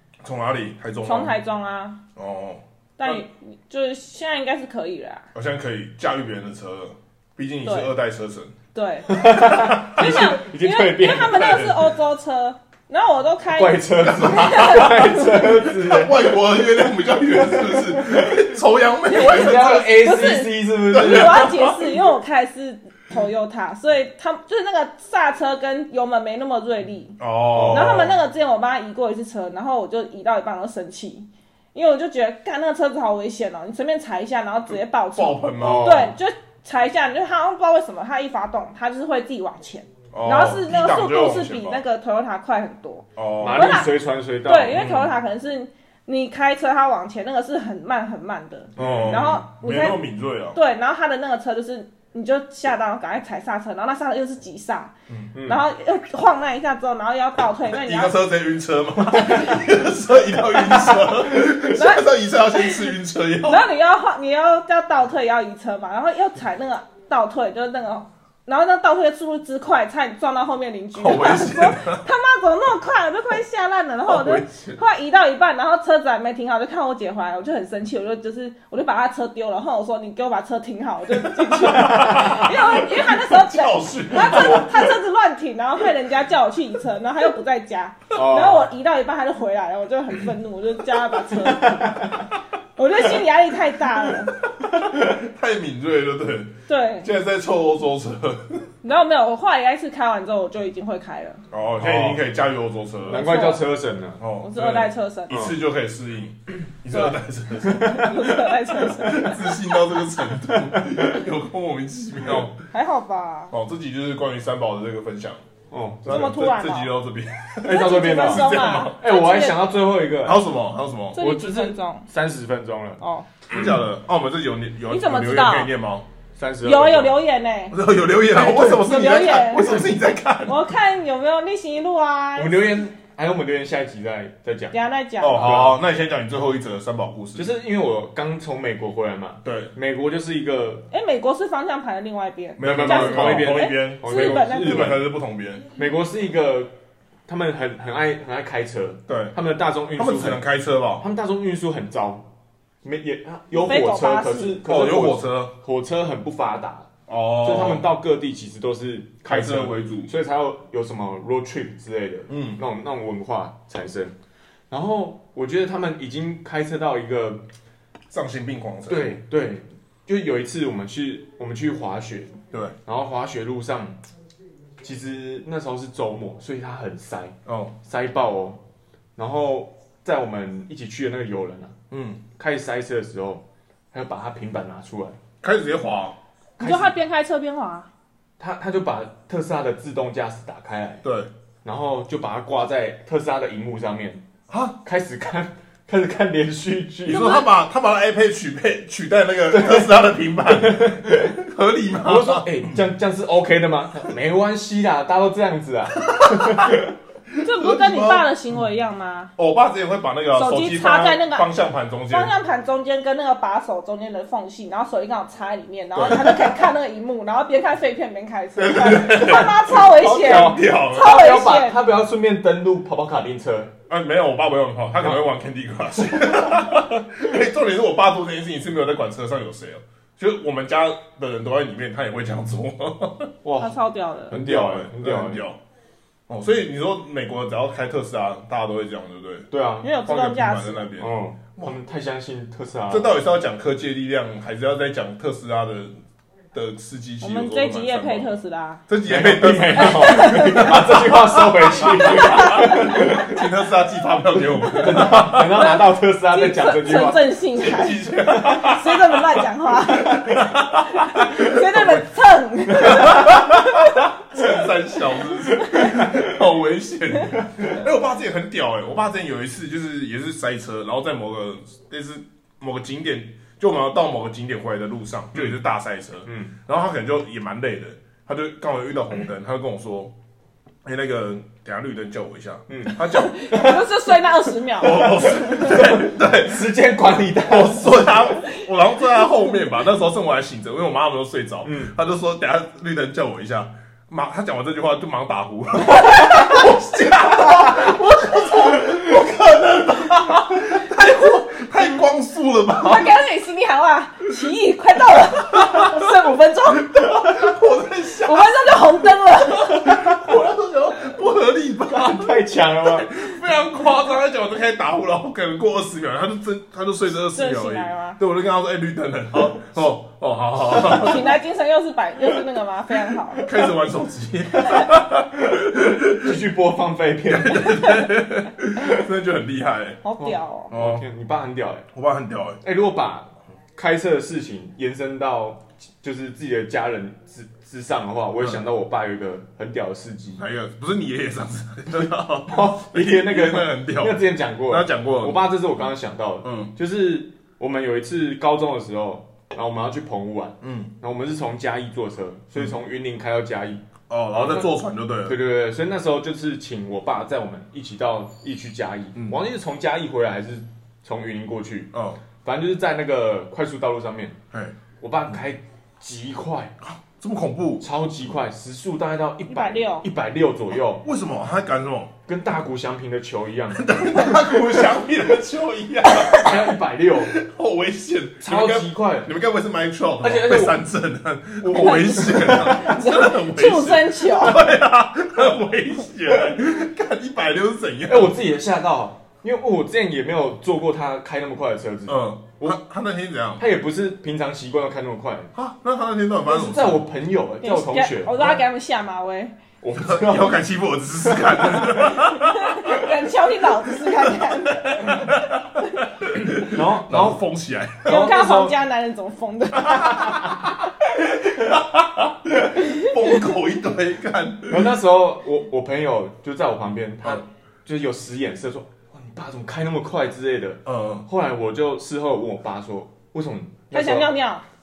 从哪里？台中吗？从台中啊，哦，但你你就是现在应该是可以了啊，好像可以驾驭别人的车了，毕竟你是对二代车神。对，就像已经因蜕为因为变，他们那个是欧洲车，然后我都开，怪车子，啊 怪车子，外国的月亮比较圆，是不是？ 崇洋媚外人家用 ACC 是不我是？要解释，因为我开的是 Toyota，所以他们就是那个刹车跟油门没那么锐利，哦然后他们那个之前我帮他移过一次车，然后我就移到一半我就生气，因为我就觉得干那个车子好危险哦，你随便踩一下然后直接爆爆冲，棚吗？哦对，就踩一下，就他好像不知道为什么他一发动它就是会自己往前，哦然后是那个速度是比低档就往前跑那个 Toyota 快很多，哦马力随传随到，对，因为 Toyota 可能是你开车它往前那个是很慢很慢的，哦然后你没有那么看敏锐啊。对，然后他的那个车就是。你就吓到，赶快踩刹车，然后那刹车又是急刹，嗯然后又晃那一下之后，然后又要倒 退，那你一要个车直接晕车吗？一个车一定要 晕车，下上一次要先吃晕车药。然后你要换，你要要倒退，要移车嘛，然后又踩那个倒退，就是那个，然后那倒退的速度之快，差点撞到后面邻居。好危我险说他妈怎么那么快，我都快吓烂了。然后我就好危险后来移到一半，然后车子还没停好，就看我姐回来，我就很生气，我就就是我就把她车丢了。后来我说你给我把车停好，我就进去 了，因为我因为他那时候教训他车子他车子乱停，然后害人家叫我去移车，然后他又不在家。哦然后我移到一半，他就回来了，我就很愤怒，我就叫他把车， 我觉得心理压力太大了。太敏锐了，对。对，现在在凑欧洲车，然后没有，我后来那一次开完之后，我就已经会开了，哦，现在已经可以驾驭欧洲车了嗯难。怪叫车神啊呢。哦，我是二代车神真，的，一次就可以适应。 你是二代车神，我是二代车神，自信到这个程度，有空莫名其妙。 还好吧？哦，这集就是关于三宝的这个分享。哦，这么突然哦这这集到这边，哎，到这边几分了。钟啊？ 哎，我还想到最后一个还，有什么？还有什么？这我里就几是分钟三十分钟了，哦，真假的？哦，我们这集有有你怎么有留知言道可以念吗？三十有啊有留言呢、有留言啊？为什么是你在哎有留看？言为什么是你在看？我看有没有逆行一路啊？我等们留言，还有我们留言下一集再再讲一。下再讲。哦，好，那你先讲你最后一则三宝故事。就是因为我刚从美国回来嘛，对，美国就是一个哎、美国是方向盘的另外一边，没有没有这没样有子同一边吗同一哎边，哦是美日国本那日本才是不同边。美国是一个，他们很很爱很爱开车，对，他们的大众运他们输只能很，开车吧？他们大众运输很糟，没也啊有非火狗车，巴士可是可哦，是有火火车火车很不发达，哦，所以他们到各地其实都是开开车车，为主。所以才有有什么 road trip 之类的嗯，那种那种文化产生。然后我觉得他们已经开车到一个丧心病狂车。对对，就有一次我们去我们去滑雪，对，然后滑雪路上，其实那时候是周末，所以它很塞，哦，塞爆哦。然后在我们一起去的那个游人啊，嗯，开始塞车的时候，他就把他平板拿出来，开始直接滑。你说他边开车边滑，他他就把特斯拉的自动驾驶打开来，对，然后就把它挂在特斯拉的荧幕上面，啊，开始看 开始看连续你剧。说他把他把 iPad 取配取代那个特斯拉的平 板，合理吗？我就说，哎、这样这样是 OK 的吗？没关系啦，大家都这样子啊。这不是跟你爸的行为一样吗？哦我爸之前会把那个手机机插放在那个方向盘中间方，向盘中间跟那个把手中间的缝隙，然后手机刚好插在里面，然后他就可以看那个荧幕，然后边看废片边开车，他妈超危险，好屌掉了。超他不危要把险！他不要顺便登录跑跑卡丁车，啊，没有，我爸不会玩跑，他可能会啊玩 Candy Crush。哎重点是我爸做这件事情是没有在管车上有谁哦，就是我们家的人都在里面，他也会这样做，他哇，超屌的， 很屌 哎、很很屌屌哎、很屌。哦，所以你说美国只要开特斯拉，大家都会这样，对不对？对啊因，为有自放个动平驾板在驶，那边，嗯，他们太相信特斯拉这了，到底是要讲科技的力量，还是要再讲特斯拉的的司机其我实有们时候这都集蛮夜残暴配特斯拉，这集也没配特斯没有， 把这句话收回 去，拉，请特斯拉寄发票给我们。 等到拿到特斯拉再陈讲这句陈话。正信还，谁在那边乱讲话？谁在那边蹭？衬衫小是不是？ 好危险！哎、我爸之前很屌哎、我爸之前有一次就是也是塞车，然后在某个类似某个景点，就我们要到某个景点回来的路上，就也是大塞车，嗯嗯，然后他可能就也蛮累的，他就刚好遇到红 灯，他就跟我说。哎、那个，等下绿灯叫我一下。嗯，他叫我，我就是睡那二十秒，我时间管理大我坐在他，我然后坐在他后面吧。那时候剩我还醒着，因为我妈他们都睡着。嗯，他就说等下绿灯叫我一下。马，他讲完这句话就 忙打呼。太光速了吧！他刚刚你心里喊话，奇异快到了，剩五分钟，五我在想，分钟就红灯了。我那时候不合理吧？太强了吧？非常夸张，他讲我就开始打呼，然后可能过二十秒，他就真他就睡着二十真的秒醒来而吗已。 对，我就跟他说：“哎、绿灯了。” 哦哦哦，好好好， 醒来精神又是百，又是那个吗？非常好。开始玩手机， 继续播放废片。真的就很厉害、欸。好屌哦！哦哦，， 天，你爸很屌哎！我爸很屌哎、哎，如果把开车的事情延伸到就是自己的家人之之上的话，我也想到我爸有一个很屌的司机，哪一个？哎不是你爷爷 上次，哦， 一天那你爷爷个很屌那嗯个之前讲过他，讲过，我爸这是我刚刚想到的，嗯就是我们有一次高中的时候，然后我们要去澎湖玩，嗯，然后我们是从嘉义坐车，所以从云林开到嘉义，哦，然后再坐船就对了。对对对，所以那时候就是请我爸载我们一起到义区嘉义，嗯我忘记是从嘉义回来还是从云林过去，哦，反正就是在那个快速道路上面，嘿，我嗯爸开极快，这么恐怖，超级快，时速大概到一160一百六左右，为什么他敢什么？跟大谷翔平的球 一样，他跟我想你的球一样， 还要一百六，好危险，超级快。你们该不会是 Mike Trout 吧而且而且被我三振啊？好危险啊！ 真的很危畜险，生球，很危险。看一百六是怎样哎、？我自己也吓到，因为我之前也没有坐过他开那么快的车子，嗯，我他他那天怎样？他也不是平常习惯要开那么快，啊，那他那天到底发但生什是么？在我，朋友、在我同学，我说他给他们下马威，我 不知以后道，敢欺负我试试 看。敢敲你老子试看看。然后 然然后后封起来，你然有后看那到时候皇家男人怎么疯的？封口一堆，看然后那时候我我朋友就在我旁边，他嗯就是有使眼色说，哇你爸怎么开那么快之类的。嗯，后来我就事后问我爸说，为什么你他那时想候尿尿，